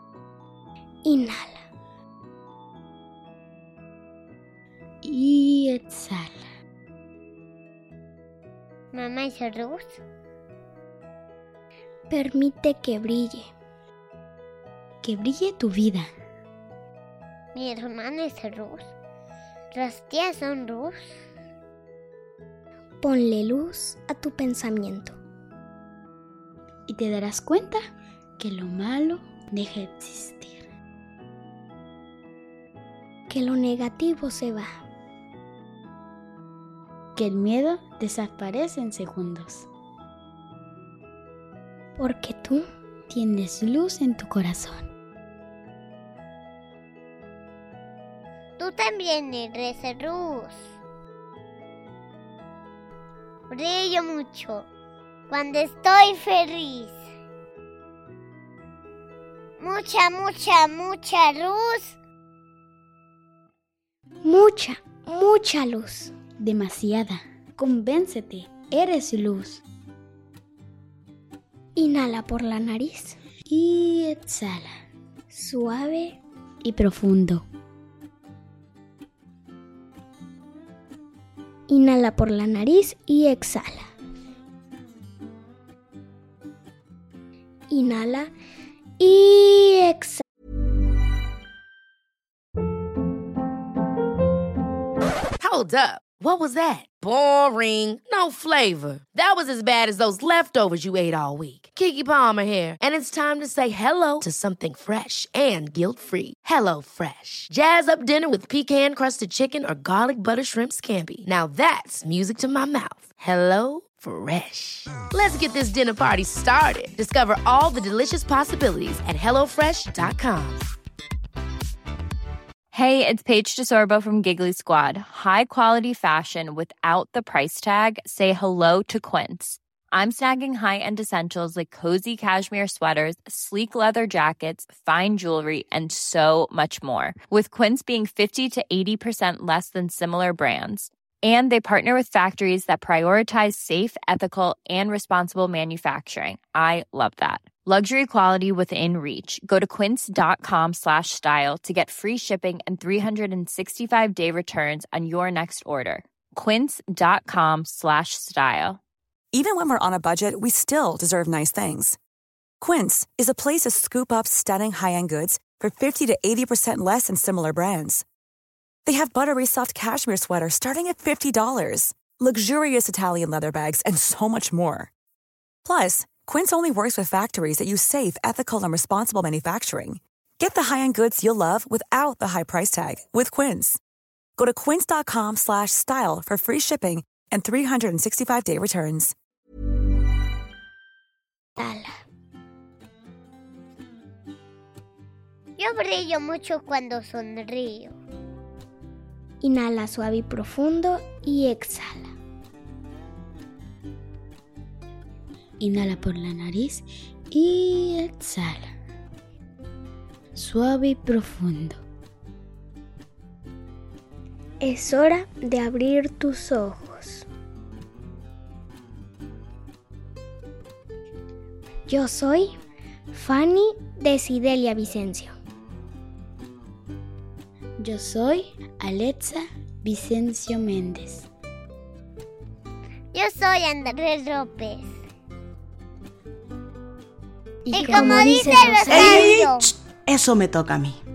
Inhala. Mamá es Luz. Permite que brille. Que brille tu vida. Mi hermana es Luz. ¿Los días son luz? Ponle luz a tu pensamiento. Y te darás cuenta que lo malo deja de existir. Que lo negativo se va. Que el miedo desaparece en segundos. Porque tú Tienes luz en tu corazón. Tú también eres luz. Brillo mucho cuando estoy feliz. Mucha, mucha, mucha luz. mucha, mucha luz. Demasiada. Convéncete, eres luz. Inhala por la nariz. Y exhala. Suave. Y profundo. Inhala por la nariz y exhala. Inhala y exhala. Hold up. What was that? Boring. No flavor. That was as bad as those leftovers you ate all week. Kiki Palmer here, and it's time to say hello to something fresh and guilt-free. Hello Fresh. Jazz up dinner with pecan-crusted chicken or garlic butter shrimp scampi. Now that's music to my mouth. Hello Fresh. Let's get this dinner party started. Discover all the delicious possibilities at hellofresh.com. Hey, it's Paige DeSorbo from Giggly Squad. High quality fashion without the price tag. Say hello to Quince. I'm snagging high-end essentials like cozy cashmere sweaters, sleek leather jackets, fine jewelry, and so much more. With Quince being 50 to 80% less than similar brands. And they partner with factories that prioritize safe, ethical, and responsible manufacturing. I love that. Luxury quality within reach. Go to quince.com slash style to get free shipping and 365 day returns on your next order. Quince.com slash style. Even when we're on a budget, we still deserve nice things. Quince is a place to scoop up stunning high-end goods for 50 to 80% less than similar brands. They have buttery soft cashmere sweaters starting at $50, luxurious Italian leather bags, and so much more. Plus, Quince only works with factories that use safe, ethical, and responsible manufacturing. Get the high-end goods you'll love without the high price tag with Quince. Go to quince.com slash style for free shipping and 365-day returns. Yo brillo mucho cuando sonrío. Inhala suave y profundo y exhala. Inhala por la nariz y exhala. Suave y profundo. Es hora de abrir tus ojos. Yo soy Fanny Desidelia Vicencio. Yo soy Alexa Vicencio Méndez. Yo soy Andrés López. Y, como dice ¡Ey! Rosario. Eso me toca a mí.